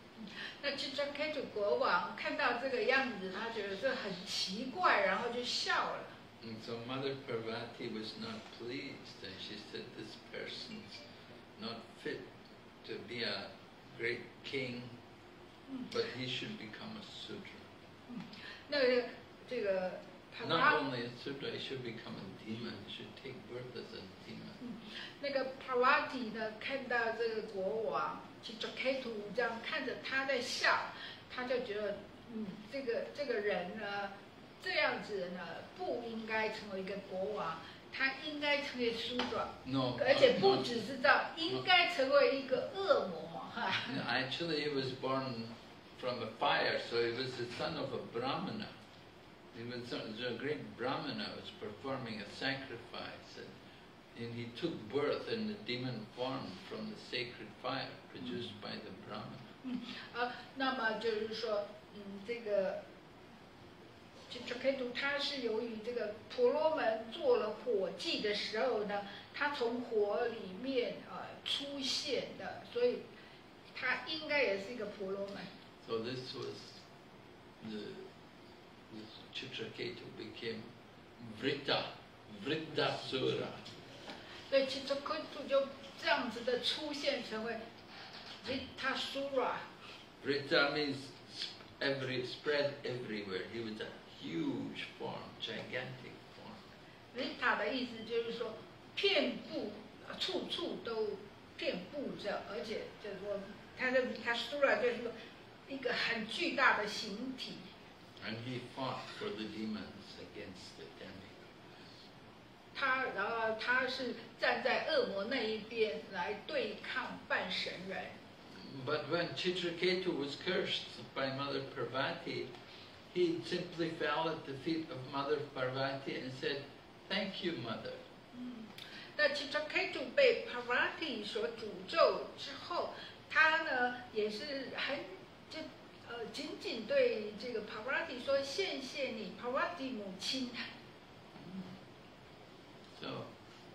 那去这开主国王看到这个样子，他觉得这很奇怪，然后就笑了。And so Mother Parvati was not pleased, and she said, "This person's not fit to be a great king, but he should become a sudra." Mm. 那这个 Not only a sudra, he should become a demon. He should take birth as a 那个 Parvati 呢，看到这个国王 t r k e u 这样看着他在笑，他就觉得，嗯，这个这个人呢，这样子呢，不应该成为一个国王，他应该成为，No, 而且 uh, 不只是这样，应该成为一个恶魔哈。actually he was born from a fire, so he was the son of a Brahmana. He was a, a great Brahmana was performing a sacrifice, and he took birth in the demon form from the sacred fire produced by the Brahman. Uh, Ah, 那么就是说，嗯，这个，Chitraghata 他是由于这个婆罗门做了火祭的时候呢，他从火里面啊出现的，所以他应该也是一个婆罗门。So this was the, the Chitraketu became Vrita, Vritasura. 所以 c h i t r k e t u 就这样子的出现，成为 Vitasura。Vrita means every spread everywhere. He was a huge form, gigantic form. Rita 的意思就是说，遍布，呃处处都遍布着，而且就是说，他的 Vitasura 就是说一个很巨大的形体。And he fought for the demons against. 他，然后他是站在恶魔那一边来对抗半神人。But when Chitraketu was cursed by Mother Parvati, he simply fell at the feet of Mother Parvati and said, Thank you, Mother. 那其实 K 主被 Parvati 所诅咒之后，他呢也是很就呃仅仅对这个 Parvati 说谢谢你，Parvati 母亲。So